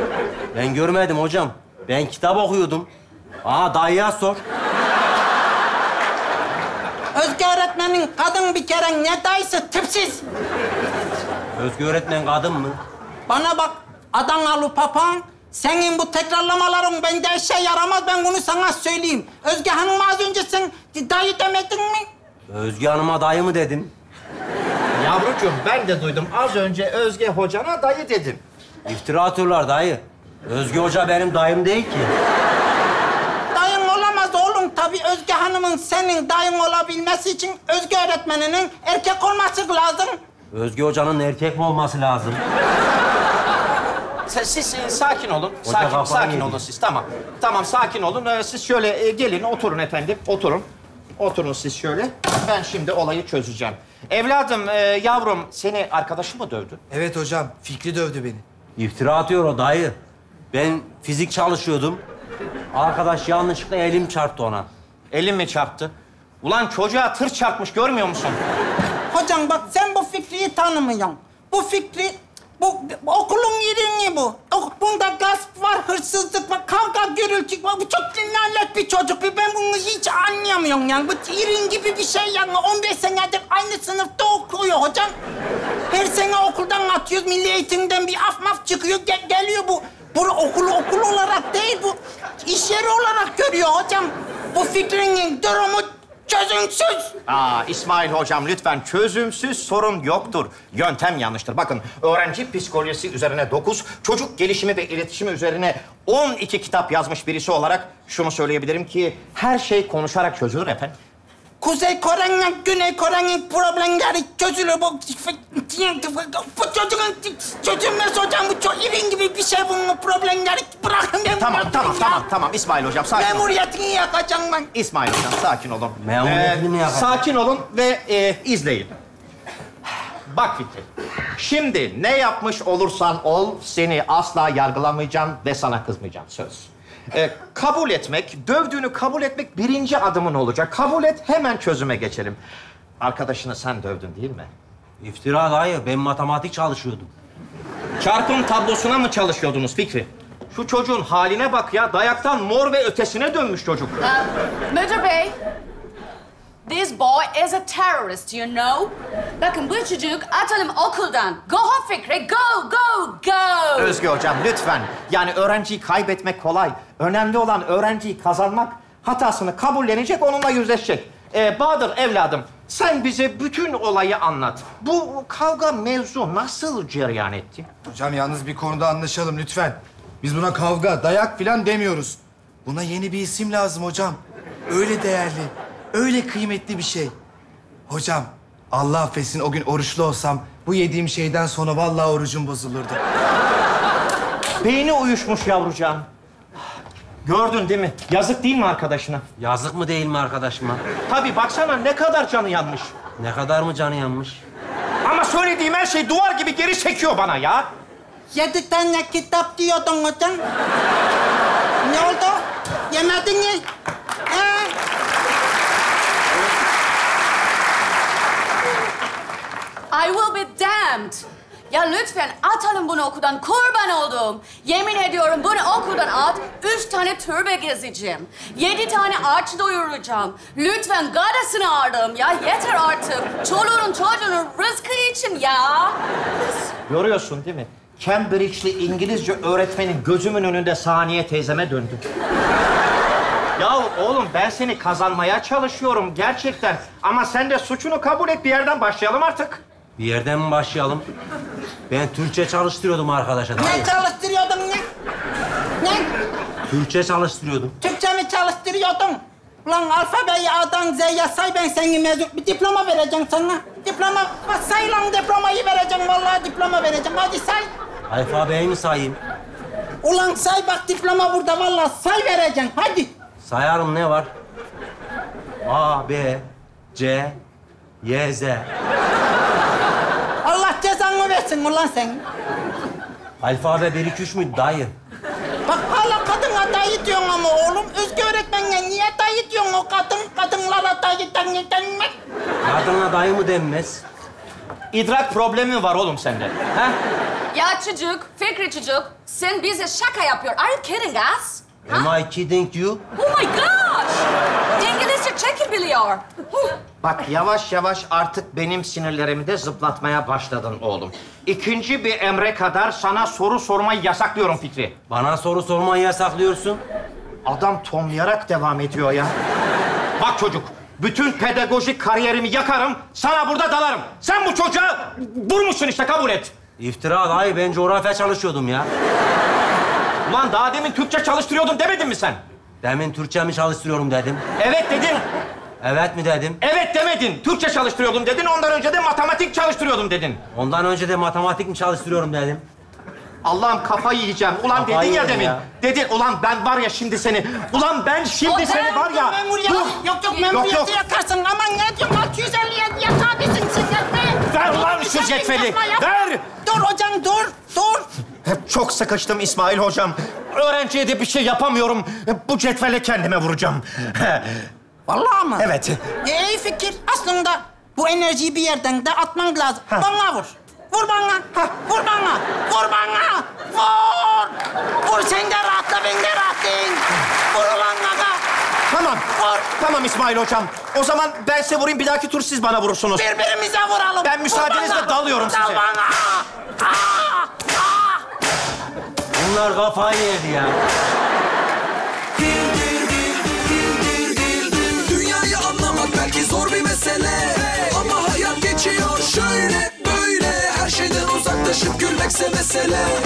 Ben görmedim hocam. Ben kitap okuyordum. Aa dayıya sor. Özge öğretmenin kadın bir kere ne dayısı tipsiz. Özgü öğretmen kadın mı? Bana bak Adanalı papağan. Senin bu tekrarlamaların bende işe yaramaz. Ben bunu sana söyleyeyim. Özge Hanım az önce sen dayı demedin mi? Özgü Hanım'a dayı mı dedim? Yavrucuğum ben de duydum. Az önce Özge hocana dayı dedim. İftira atıyorlar dayı. Özgü Hoca benim dayım değil ki. Dayın olamaz oğlum. Tabii Özge Hanım'ın senin dayın olabilmesi için Özge öğretmeninin erkek olması lazım. Özgü Hoca'nın erkek mi olması lazım? Siz, siz, e, sakin olun. Hoca sakin sakin yedi. olun siz. Tamam. Tamam sakin olun. Ee, siz şöyle e, gelin oturun efendim. Oturun. Oturun siz şöyle. Ben şimdi olayı çözeceğim. Evladım, e, yavrum seni arkadaşın mı dövdü? Evet hocam, Fikri dövdü beni. İftira atıyor o dayı. Ben fizik çalışıyordum. Arkadaş yanlışlıkla elim çarptı ona. Elin mi çarptı? Ulan çocuğa tır çarpmış görmüyor musun? Hocam bak sen bu Fikri'yi tanımıyorsun. Bu Fikri, bu, bu okulun yerini bu. O- Bunda gasp var, hırsızlık var, kavga, gürültü var. Bu çok lanet bir çocuk. Ben bunu hiç anlayamıyorum yani. Bu irin gibi bir şey yani. 15 senedir aynı sınıfta okuyor hocam. Her sene okuldan atıyoruz. Milli eğitimden bir af maf çıkıyor. Gel- geliyor bu. Bu okulu okul olarak değil, bu iş yeri olarak görüyor hocam. Bu Fikri'nin durumu çözümsüz. Aa İsmail hocam lütfen çözümsüz sorun yoktur. Yöntem yanlıştır. Bakın öğrenci psikolojisi üzerine 9, çocuk gelişimi ve iletişimi üzerine 12 kitap yazmış birisi olarak şunu söyleyebilirim ki her şey konuşarak çözülür efendim. Kuzey Kore'nin, Güney Kore'nin problemleri çözülür. Bu, bu çocuğun çözülmez hocam. Bu çok irin gibi bir şey bunun problemleri. Bırakın ben Tamam, tamam, ya. tamam, tamam. İsmail hocam sakin olun. Memuriyetini yakacağım ben. İsmail hocam sakin olun. Memuriyetini mi yakacak? Sakin olun ve e, izleyin. Bak Fikri. Şimdi ne yapmış olursan ol seni asla yargılamayacağım ve sana kızmayacağım söz. E, kabul etmek, dövdüğünü kabul etmek birinci adımın olacak. Kabul et hemen çözüme geçelim. Arkadaşını sen dövdün değil mi? İftira dayı. Ben matematik çalışıyordum. Çarpım tablosuna mı çalışıyordunuz Fikri? Şu çocuğun haline bak ya. Dayaktan mor ve ötesine dönmüş çocuk. Ee, Müdür bey, this boy is a terrorist, you know. Bakın bu çocuk atalım okuldan. Go home Fikri, go, go, go. Özge hocam lütfen. Yani öğrenciyi kaybetmek kolay. Önemli olan öğrenciyi kazanmak. Hatasını kabullenecek, onunla yüzleşecek. Ee, Bahadır evladım, sen bize bütün olayı anlat. Bu kavga mevzu nasıl cereyan etti? Hocam yalnız bir konuda anlaşalım lütfen. Biz buna kavga, dayak filan demiyoruz. Buna yeni bir isim lazım hocam. Öyle değerli, öyle kıymetli bir şey. Hocam, Allah affetsin o gün oruçlu olsam bu yediğim şeyden sonra vallahi orucum bozulurdu. Beyni uyuşmuş yavrucağım. Gördün değil mi? Yazık değil mi arkadaşına? Yazık mı değil mi arkadaşıma? Tabii baksana ne kadar canı yanmış. Ne kadar mı canı yanmış? Ama söylediğim her şey duvar gibi geri çekiyor bana ya. Yedi tane kitap diyordun hocam. ne oldu? Yemedin mi? Ha? I will be damned. Ya lütfen atalım bunu okuldan. Kurban oldum. Yemin ediyorum bunu okuldan at. Üç tane türbe gezeceğim. Yedi tane ağaç doyuracağım. Lütfen gadasını aradım ya. Yeter artık. Çoluğun çocuğunun rızkı için ya. Görüyorsun değil mi? Cambridge'li İngilizce öğretmenin gözümün önünde Saniye teyzeme döndü. ya oğlum ben seni kazanmaya çalışıyorum gerçekten. Ama sen de suçunu kabul et bir yerden başlayalım artık. Bir yerden mi başlayalım? Ben Türkçe çalıştırıyordum arkadaşa Ne dayı. çalıştırıyordun ne? Ne? Türkçe çalıştırıyordum. Türkçe mi çalıştırıyordun? Ulan alfabeyi A'dan Z'ye say ben seni mezun... Bir diploma vereceğim sana. Diploma... Bak say lan diplomayı vereceğim. Vallahi diploma vereceğim. Hadi say. Alfabeyi mi sayayım? Ulan say bak diploma burada vallahi say vereceğim. Hadi. Sayarım ne var? A, B, C, Y, Z. Versin ulan sen. Alfabe 1, 2, 3 müydü dayı? Bak hala kadına dayı diyorsun ama oğlum. Özgü öğretmenle niye dayı diyorsun o kadın? Kadınlara dayı denmek. Kadına dayı mı denmez? İdrak problemi var oğlum sende. Ha? Ya çocuk, Fikri çocuk. Sen bize şaka yapıyor. Are you kidding us? Am I kidding you? Oh my gosh! İngilizce çekil biliyor. Bak yavaş yavaş artık benim sinirlerimi de zıplatmaya başladın oğlum. İkinci bir emre kadar sana soru sormayı yasaklıyorum Fikri. Bana soru sormayı yasaklıyorsun. Adam tomlayarak devam ediyor ya. Bak çocuk, bütün pedagojik kariyerimi yakarım, sana burada dalarım. Sen bu çocuğa vurmuşsun işte, kabul et. İftira dayı, ben coğrafya çalışıyordum ya. Ulan daha demin Türkçe çalıştırıyordum demedin mi sen? Demin Türkçe mi çalıştırıyorum dedim. Evet dedin. Evet mi dedim. Evet demedin. Türkçe çalıştırıyordum dedin. Ondan önce de matematik çalıştırıyordum dedin. Ondan önce de matematik mi çalıştırıyorum dedim. Allah'ım kafayı yiyeceğim. Ulan Kafayı dedin ya yedim demin. ya. Dedin ulan ben var ya şimdi seni. Ulan ben şimdi O seni var ya. Memuriyet. Dur. Yok yok memuriyeti yok. yakarsın. Aman ne diyorsun? 650'ye yakabilirsin şirketme. Ver ulan şu cetveli. Ver. Dur hocam dur. Dur. Hep çok sıkıştım İsmail hocam. Öğrenciye de bir şey yapamıyorum. Bu cetvele kendime vuracağım. Vallahi mı? evet. E, iyi fikir. Aslında bu enerjiyi bir yerden de atman lazım. Bana vur. Vur bana. Ha, vur bana. Vur bana. Vur. Vur sen de rahatla ben de rahatlayayım. Vur ulan bana. Tamam. Vur. Tamam İsmail hocam. O zaman ben size vurayım. Bir dahaki tur siz bana vurursunuz. Birbirimize vuralım. Ben müsaadenizle Vur bana. dalıyorum Dal size. bana. Aa, aa. Bunlar kafayı yedi ya. Şöyle böyle. Her şeyden uzaklaşıp gülmekse mesele.